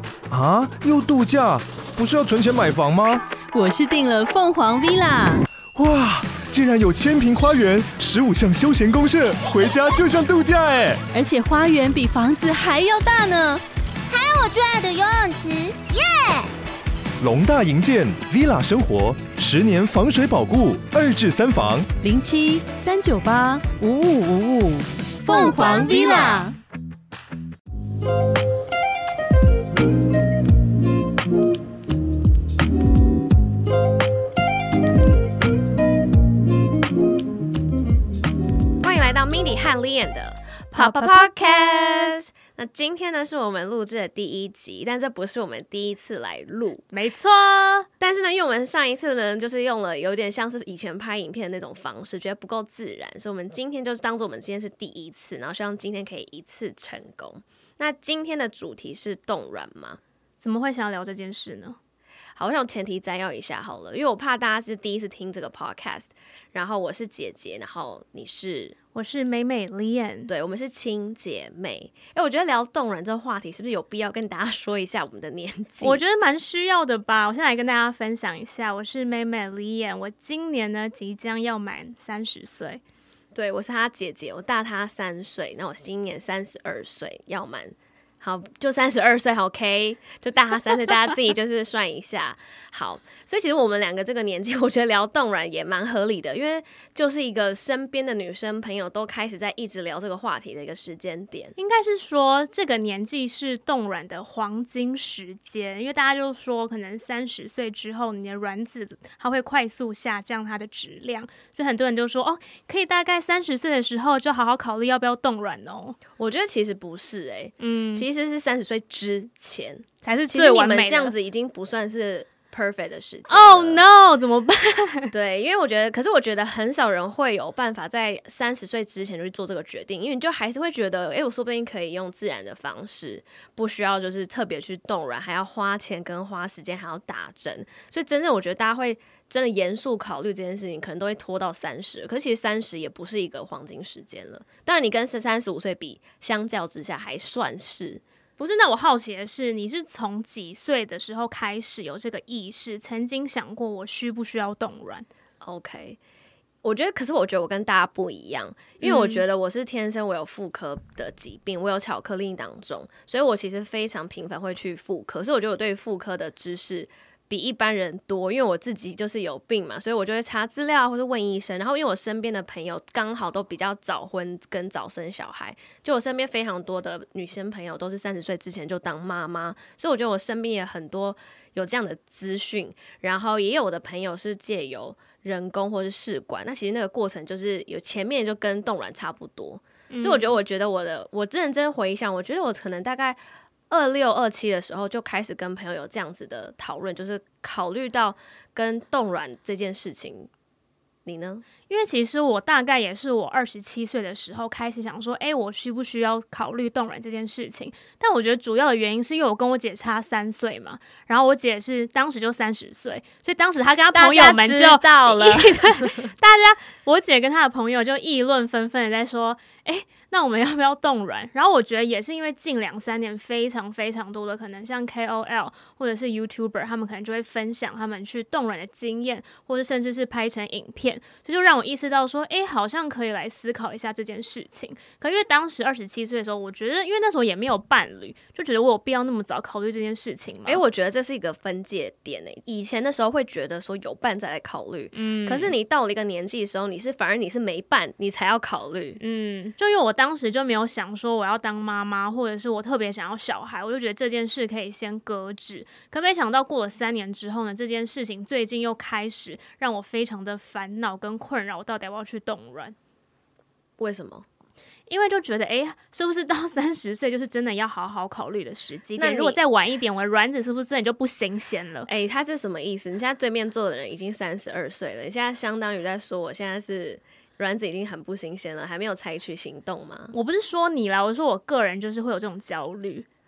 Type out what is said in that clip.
啊，又度假？不是要存钱买房吗？我是订了凤凰 villa。哇，竟然有千平花园，十五项休闲公社，回家就像度假哎！而且花园比房子还要大呢。还有我最爱的游泳池，耶！龙大营建 villa 生活，十年防水保固，二至三房，零七三九八五五五五，凤凰 villa。和 Lian 的 Papa Podcast。那今天呢，是我们录制的第一集，但这不是我们第一次来录，没错。但是呢，因为我们上一次呢，就是用了有点像是以前拍影片的那种方式，觉得不够自然，所以我们今天就是当做我们今天是第一次，然后希望今天可以一次成功。那今天的主题是冻卵吗？怎么会想要聊这件事呢？好，我想前提摘要一下好了，因为我怕大家是第一次听这个 podcast。然后我是姐姐，然后你是，我是美美 Lian，对，我们是亲姐妹。哎，我觉得聊动人这个话题，是不是有必要跟大家说一下我们的年纪？我觉得蛮需要的吧。我现在来跟大家分享一下，我是美美 Lian，我今年呢即将要满三十岁。对，我是她姐姐，我大她三岁，那我今年三十二岁，要满。好，就三十二岁，OK，就大他三岁，大家自己就是算一下。好，所以其实我们两个这个年纪，我觉得聊冻卵也蛮合理的，因为就是一个身边的女生朋友都开始在一直聊这个话题的一个时间点。应该是说这个年纪是冻卵的黄金时间，因为大家就说可能三十岁之后，你的卵子它会快速下降它的质量，所以很多人就说哦，可以大概三十岁的时候就好好考虑要不要冻卵哦。我觉得其实不是哎、欸，嗯，其实。其实是三十岁之前才是最完美的。这样子已经不算是 perfect 的时间。Oh no，怎么办？对，因为我觉得，可是我觉得很少人会有办法在三十岁之前就去做这个决定，因为你就还是会觉得，哎，我说不定可以用自然的方式，不需要就是特别去冻卵，还要花钱跟花时间，还要打针。所以真正我觉得大家会真的严肃考虑这件事情，可能都会拖到三十。可是其实三十也不是一个黄金时间了。当然，你跟三十五岁比，相较之下还算是。不是，那我好奇的是，你是从几岁的时候开始有这个意识，曾经想过我需不需要冻卵？OK，我觉得，可是我觉得我跟大家不一样，因为我觉得我是天生我有妇科的疾病，我有巧克力囊肿，所以我其实非常频繁会去妇科，所以我觉得我对妇科的知识。比一般人多，因为我自己就是有病嘛，所以我就会查资料或者问医生。然后因为我身边的朋友刚好都比较早婚跟早生小孩，就我身边非常多的女生朋友都是三十岁之前就当妈妈，所以我觉得我身边也很多有这样的资讯。然后也有我的朋友是借由人工或是试管，那其实那个过程就是有前面就跟冻卵差不多。所以我觉得，我觉得我的我认真回想，我觉得我可能大概。二六二七的时候就开始跟朋友有这样子的讨论，就是考虑到跟冻卵这件事情，你呢？因为其实我大概也是我二十七岁的时候开始想说，哎，我需不需要考虑冻卵这件事情？但我觉得主要的原因是因为我跟我姐差三岁嘛，然后我姐是当时就三十岁，所以当时她跟她朋友们就到了，大家我姐跟她的朋友就议论纷纷的在说，哎。那我们 要不要动软？然后我觉得也是因为近两三年非常非常多的可能像 KOL 或者是 YouTuber，他们可能就会分享他们去冻卵的经验，或者甚至是拍成影片，这就让我意识到说，哎，好像可以来思考一下这件事情。可因为当时二十七岁的时候，我觉得因为那时候也没有伴侣，就觉得我有必要那么早考虑这件事情吗？哎，我觉得这是一个分界点诶。以前的时候会觉得说有伴再来考虑，嗯，可是你到了一个年纪的时候，你是反而你是没伴，你才要考虑，嗯，就因为我。当时就没有想说我要当妈妈，或者是我特别想要小孩，我就觉得这件事可以先搁置。可没想到过了三年之后呢，这件事情最近又开始让我非常的烦恼跟困扰。我到底要不要去冻卵？为什么？因为就觉得，哎，是不是到三十岁就是真的要好好考虑的时机？那如果再晚一点，我的卵子是不是真的就不新鲜了？哎，他是什么意思？你现在对面坐的人已经三十二岁了，你现在相当于在说我现在是。卵子已经很不新鲜了，还没有采取行动吗？我不是说你啦，我说我个人就是会有这种焦虑。